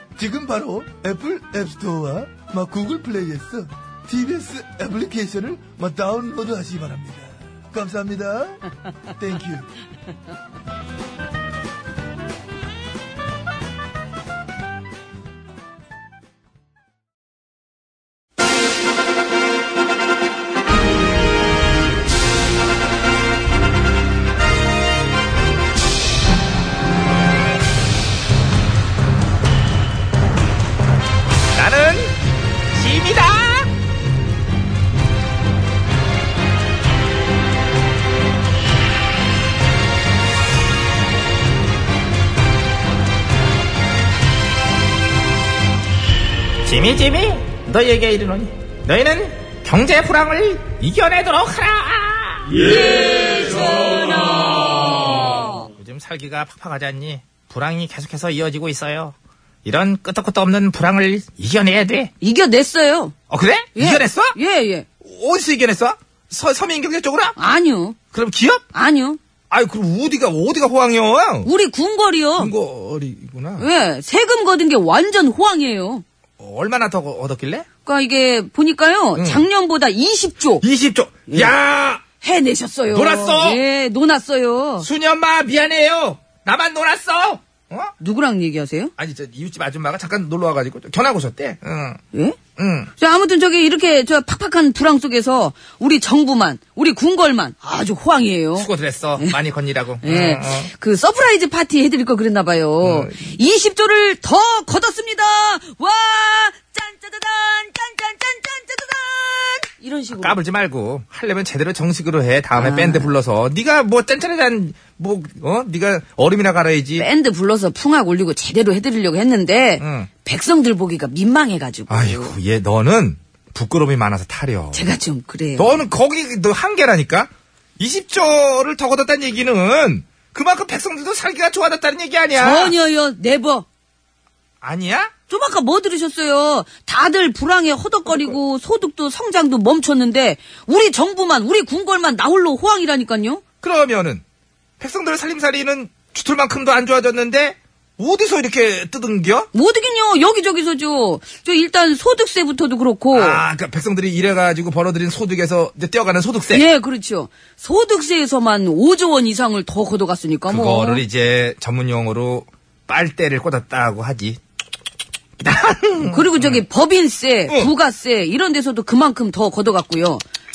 지금 바로 애플 앱스토어와 막 구글 플레이에서 TBS 애플리케이션을 막 다운로드 하시기 바랍니다. 감사합니다. 땡큐. 나는 짐이다. 짐이 짐이 너희에게 이르노니 너희는 경제 불황을 이겨내도록 하라. 요즘 살기가 팍팍하지 않니? 불황이 계속해서 이어지고 있어요. 이런 끄떡끄떡 없는 불황을 이겨내야 돼. 이겨냈어요. 어 그래? 예. 이겨냈어? 예, 예. 어디서 이겨냈어? 서, 서민 경제 쪽으로? 아니요. 그럼 기업? 아니요. 아이 그럼 어디가 어디가 호황이요? 우리 궁궐이요. 궁궐이구나. 예, 세금 거둔 게 완전 호황이에요. 어, 얼마나 더 얻었길래? 그러니까 이게 보니까요. 작년보다 20조 20조. 야 해내셨어요. 놀았어? 예, 논았어요. 수년마 미안해요. 나만 놀았어. 어? 누구랑 얘기하세요? 아니 저 이웃집 아줌마가 잠깐 놀러 와가지고 저 견학 오셨대. 응. 예? 응. 저 아무튼 저기 이렇게 저 팍팍한 불황 속에서 우리 정부만, 우리 궁궐만 아주 호황이에요. 수고들 했어. 많이 건니라고. 예. 응, 어. 그 서프라이즈 파티 해드릴 거 그랬나 봐요. 음. 20조를 더 걷었습니다. 와! 짠짜자잔! 짠짠짠짠짜자잔! 이런 식으로. 까불지 말고 하려면 제대로 정식으로 해. 다음에 아. 밴드 불러서 네가 뭐 짠짠한 뭐어 네가 얼음이나 갈아야지. 밴드 불러서 풍악 올리고 제대로 해드리려고 했는데 응. 백성들 보기가 민망해가지고 아이고 얘 너는 부끄러움이 많아서 타령. 제가 좀 그래요. 너는 거기 너 한계라니까. 20조를 더 걷었다는 얘기는 그만큼 백성들도 살기가 좋아졌다는 얘기 아니야? 전혀요, 네버. 아니야? 좀 아까 뭐 들으셨어요? 다들 불황에 허덕거리고 소득도 성장도 멈췄는데 우리 정부만 우리 궁궐만 나홀로 호황이라니까요. 그러면은 백성들 살림살이는 주툴만큼도 안 좋아졌는데 어디서 이렇게 뜯은겨? 뭐드긴요 여기저기서죠. 저 일단 소득세부터도 그렇고 아, 그러니까 백성들이 일해가지고 벌어들인 소득에서 이제 떼어가는 소득세. 예 그렇죠. 소득세에서만 5조 원 이상을 더 걷어갔으니까 뭐. 그거를 이제 전문 용어로 빨대를 꽂았다고 하지. 음. 그리고 저기 법인세, 응. 부가세 이런 데서도 그만큼 더 걷어갔고요.